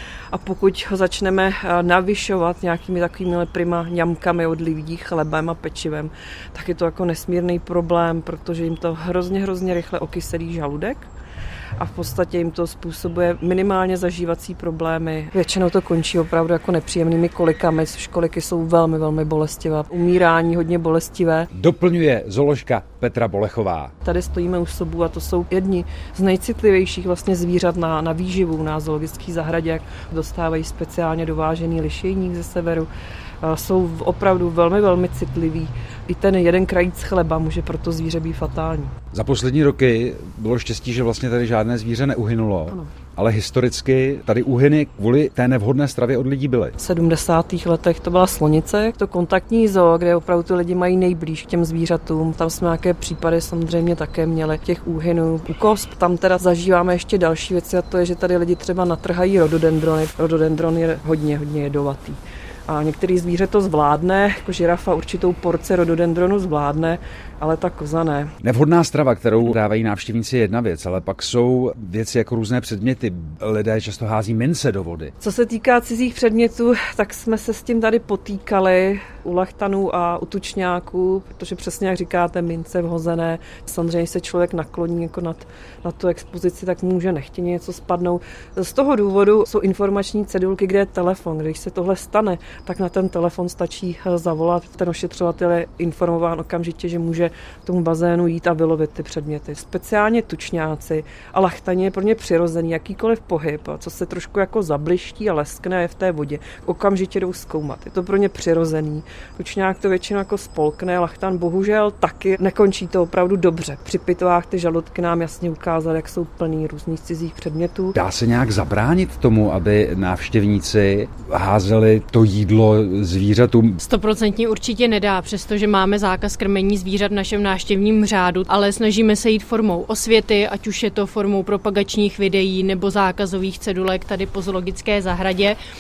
A pokud ho začneme eh, navyšovat nějakými takovými prima ňamkami od lidí, chlebem a pečivem, tak je to jako nesmírný problém, protože jim to hrozně, hrozně rychle okyselí žaludek a v podstatě jim to způsobuje minimálně zažívací problémy. Většinou to končí opravdu jako nepříjemnými kolikami, což koliky jsou velmi, velmi bolestivé. Umírání hodně bolestivé. Doplňuje zoložka Petra Bolechová. Tady stojíme u sobů a to jsou jedni z nejcitlivějších vlastně zvířat na, na výživu na zoologické zahradě. Dostávají speciálně dovážený lišejník ze severu jsou opravdu velmi, velmi citliví. I ten jeden krajíc chleba může pro to zvíře být fatální. Za poslední roky bylo štěstí, že vlastně tady žádné zvíře neuhynulo. Ano. Ale historicky tady úhyny kvůli té nevhodné stravě od lidí byly. V 70. letech to byla slonice, to kontaktní zoo, kde opravdu ty lidi mají nejblíž k těm zvířatům. Tam jsme nějaké případy samozřejmě také měli těch úhynů. U kosp tam teda zažíváme ještě další věci a to je, že tady lidi třeba natrhají rododendrony. Rododendron je hodně, hodně jedovatý. A některý zvíře to zvládne, jako žirafa určitou porce rododendronu zvládne, ale ta koza ne. Nevhodná strava, kterou dávají návštěvníci, je jedna věc, ale pak jsou věci jako různé předměty. Lidé často hází mince do vody. Co se týká cizích předmětů, tak jsme se s tím tady potýkali u lachtanů a u tučňáků, protože přesně jak říkáte, mince vhozené. Samozřejmě se člověk nakloní jako nad, na tu expozici, tak může nechtěně něco spadnout. Z toho důvodu jsou informační cedulky, kde je telefon. Když se tohle stane, tak na ten telefon stačí zavolat. Ten ošetřovatel je informován okamžitě, že může tomu bazénu jít a vylovit ty předměty. Speciálně tučňáci a lachtani je pro ně přirozený, jakýkoliv pohyb, co se trošku jako zabliští a leskne je v té vodě, okamžitě jdou zkoumat. Je to pro ně přirozený. Tučňák to většinou jako spolkne, lachtan bohužel taky nekončí to opravdu dobře. Při pitvách ty žaludky nám jasně ukázaly, jak jsou plný různých cizích předmětů. Dá se nějak zabránit tomu, aby návštěvníci házeli to jídlo zvířatům? Stoprocentně určitě nedá, přestože máme zákaz krmení zvířat našem návštěvním řádu, ale snažíme se jít formou osvěty, ať už je to formou propagačních videí nebo zákazových cedulek tady po zoologické zahradě,